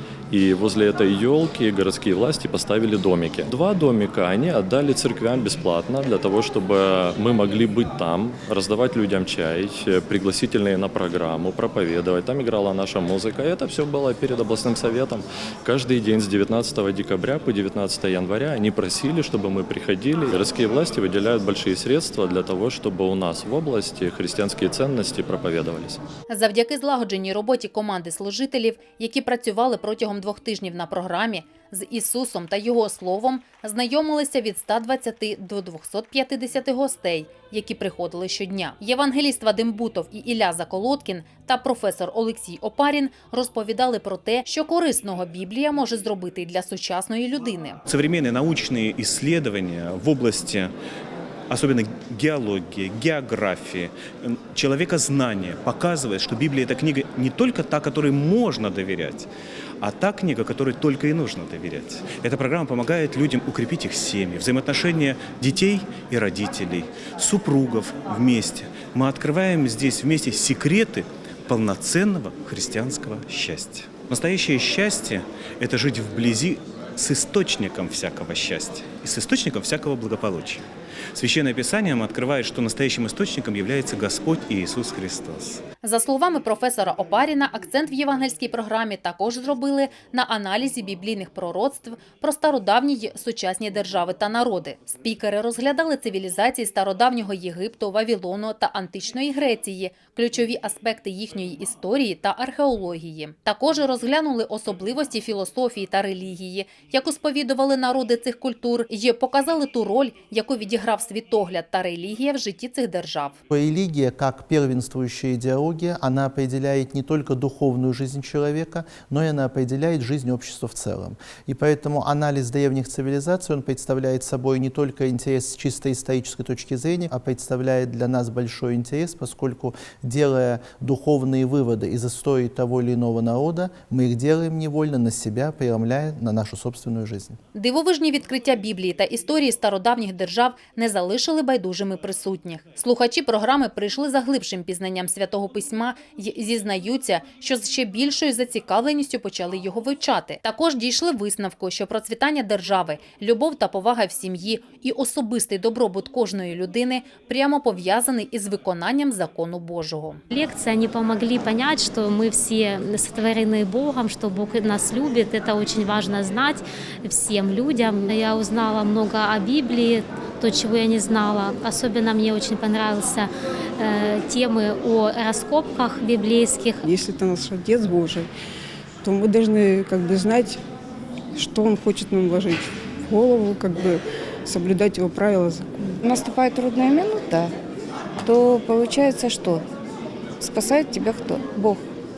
И возле этой елки городские власти поставили домики. Два домика они отдали церквям бесплатно для того, чтобы мы могли быть там, раздавать людям чай, э, пригласительные на программу, проповедовать. Там играла наша музыка. И это все было перед областным советом. Каждый день с 19 декабря по 19 января они просили, чтобы мы приходили. Городские власти выделяют большие средства для того, чтобы у нас в области христианские ценности проповедовались. Завдяки злагодженій роботі команди служителів, які працювали протягом протягом двох тижнів на програмі з Ісусом та Його Словом знайомилися від 120 до 250 гостей, які приходили щодня. Євангеліст Вадим Бутов і Ілля Заколоткін та професор Олексій Опарін розповідали про те, що корисного Біблія може зробити для сучасної людини. Сучасні научні дослідження в області. особенно геологии, географии, человека знания, показывает, что Библия – это книга не только та, которой можно доверять, а та книга, которой только и нужно доверять. Эта программа помогает людям укрепить их семьи, взаимоотношения детей и родителей, супругов вместе. Мы открываем здесь вместе секреты полноценного христианского счастья. Настоящее счастье – это жить вблизи с источником всякого счастья и с источником всякого благополучия. Священное Писание открывает, что настоящим источником является Господь Иисус Христос. За словами професора Опаріна, акцент в євангельській програмі також зробили на аналізі біблійних пророцтв про стародавні сучасні держави та народи. Спікери розглядали цивілізації стародавнього Єгипту, Вавілону та античної Греції, ключові аспекти їхньої історії та археології. Також розглянули особливості філософії та релігії, яку сповідували народи цих культур, і показали ту роль, яку відіграв світогляд та релігія в житті цих держав. Религия, как первенствующая драматургия, она определяет не только духовную жизнь человека, но и она определяет жизнь общества в целом. И поэтому анализ древних цивилизаций, он представляет собой не только интерес с чисто исторической точки зрения, а представляет для нас большой интерес, поскольку делая духовные выводы из истории того или иного народа, мы их делаем невольно на себя, преломляя на нашу собственную жизнь. Дивовижні відкриття Біблії та історії стародавніх держав не залишили байдужими присутніх. Слухачі програми прийшли за глибшим пізнанням святого письма письма й зізнаються, що з ще більшою зацікавленістю почали його вивчати. Також дійшли висновку, що процвітання держави, любов та повага в сім'ї і особистий добробут кожної людини прямо пов'язаний із виконанням закону Божого. Лекції вони допомогли зрозуміти, що ми всі створені Богом, що Бог нас любить. Це дуже важливо знати всім людям. Я узнала багато о Біблії то, чего я не знала. Особенно мне очень понравился э, темы о раскопках библейских. Если это наш Отец Божий, то мы должны как бы знать, что Он хочет нам вложить в голову, как бы соблюдать Его правила. Наступает трудная минута, то получается что? Спасает тебя кто? Бог.